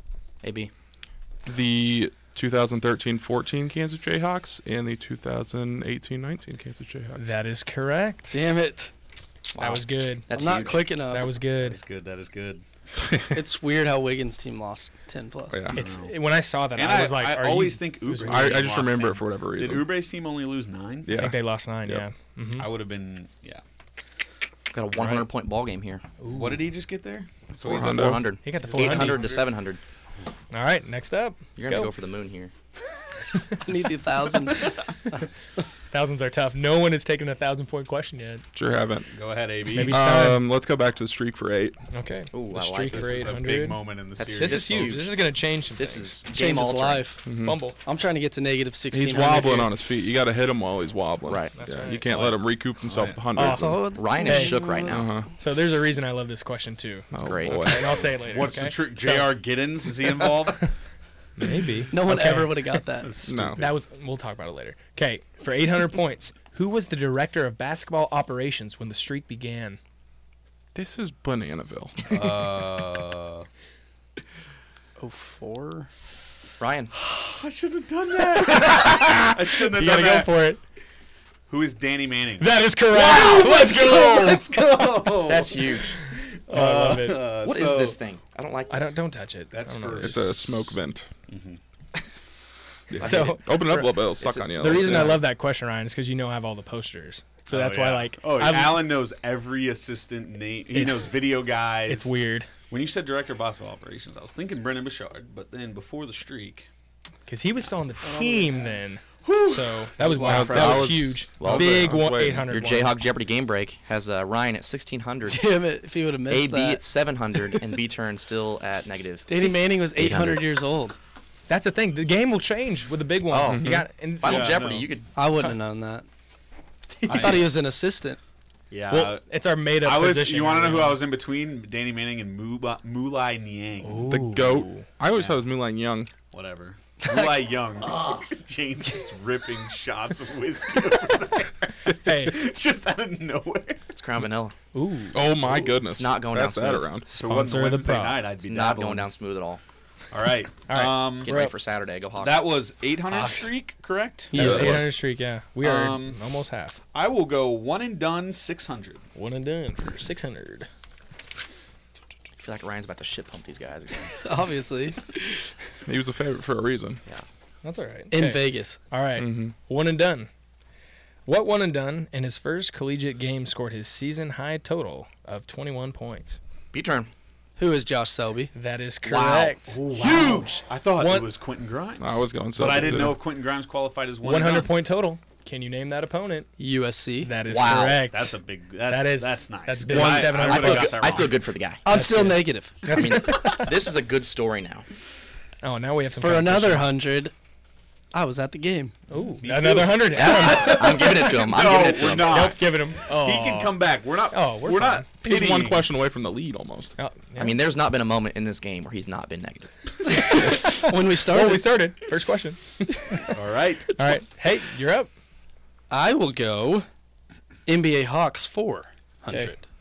AB. The 2013-14 Kansas Jayhawks and the 2018-19 Kansas Jayhawks. That is correct. Damn it! That was good. That's I'm not huge. quick enough. That was good. That's good. That is good. it's weird how Wiggins' team lost ten plus. Oh, yeah. It's when I saw that, And I I- was like, I are you- always think it was Uber- weird. I, I They lost just remember ten. it for whatever Did reason. Ubre's team only lose nine? yeah. I think they lost nine. Yep. Yeah. hmm I would have been yeah. Got a 100 point ball game here. What did he just get there? So he's at 400. 400. He got the 400. 800 to 700. All right. Next up, You're let's going go. to go for the moon here. Need the thousand. Thousands are tough. No one has taken a thousand point question yet. Sure haven't. Go ahead, AB. Maybe- It's time. Um, let's go back to the streak for eight. Okay. Ooh, I the like streak this. for this is a 800. big moment in the That's- series. This is huge. huge. This is going to change some This things. Mm-hmm. is game Change his altering. life. fumble. I'm trying to get to negative sixteen. He's wobbling on his feet. You got to hit him while he's wobbling. Right. That's yeah. right. You can't let him recoup himself with hundreds. Oh, Ryan is Hey. shook right now. Uh-huh. So there's a reason I love this question too, Oh, Great. boy. and I'll say it later. What's okay? the trick? So- J.R. Giddens is he involved? Maybe. No one Okay. ever would have got that. No. That was. We'll talk about it later. Okay. For 800 points, who was the director of basketball operations when the streak began? This is Bananaville. uh, Oh four. Ryan. I shouldn't have done that. I shouldn't have You done gotta go that. for it. Who is Danny Manning? That is correct. Let's go. Let's go. That's huge. Oh, I love it. Uh, What is so- this thing? I don't like this. I don't. Don't touch it. That's I don't know. for It's a smoke vent. So Open it up a little bit. It'll suck on you. the reason I Yeah. love that question, Ryan, is because you know I have all the posters. So that's why, yeah. like, oh, I've- Alan knows every assistant name. He It's- knows video guys. it's weird. When you said director of basketball operations, I was thinking Brendan Bouchard, but then before the streak, because he was still on the team then. So that was Wow, wild. Fred. that was huge. Big one eight hundred. Your Jayhawk Jeopardy game break has uh, Ryan at sixteen hundred. Damn it, if he would've missed AB that. at seven hundred and B turn still at negative. Danny Manning was 800 years old. That's the thing. The game will change with the big one. Oh, you mhm. got and Final Yeah, Jeopardy, no. you could- I wouldn't have known that. I thought he was an assistant. Yeah. Well, it's our made-up I was, position You want to know right who now. I was in between? Danny Manning and Muba, Mulai Niang. The goat. I always thought it was Moulin Young. Whatever. Mulai Young. James is ripping shots of whiskey over there. Hey. Just out of nowhere. It's Crown Vanilla. Ooh. Oh my goodness. It's not going Pass down that smooth. around. So it wasn't Wednesday night, I'd It's be not dabbling. going down smooth at all. All right. All right. Um, Get ready for Saturday. Go Hawks. that was 800 Hawks. streak, correct? Yeah, Yeah. eight hundred streak. Yeah, we are Um, almost half. I will go one and done 600. One and done for six hundred. I feel like Ryan's about to shit pump these guys again. Obviously, He was a favorite for a reason. That's all right. in Okay. Vegas. All right. Mm-hmm. One and done. What one and done in his first collegiate game scored his season high total of 21 points? B turn. Who is Josh Selby? That is correct. Huge. I thought One- it was Quentin Grimes. I was going so. but I didn't know if Quentin Grimes qualified as one. and 100 done. point total. Can you name that opponent? USC. That is Wow, correct. That's a big. That's, That is- That's nice. that's big. One- I- Seven I, hundred I would've feel, bucks. got good, that I wrong. feel good for the guy. I'm still negative. I mean, this is a good story now. oh, now we have some For another hundred, I was at the game. Ooh, another 100. I'm giving it to him. I'm No, giving it to we're him. not. Nope, giving him. Oh, He can come back. We're not. Oh, we're we're fine. not. He was Pitying. one question away from the lead almost. Oh, yeah. I mean, there's not been a moment in this game where he's not been negative. When we started, well, we started. First question. All right. All right. Hey, you're up. I will go NBA Hawks four Okay. hundred.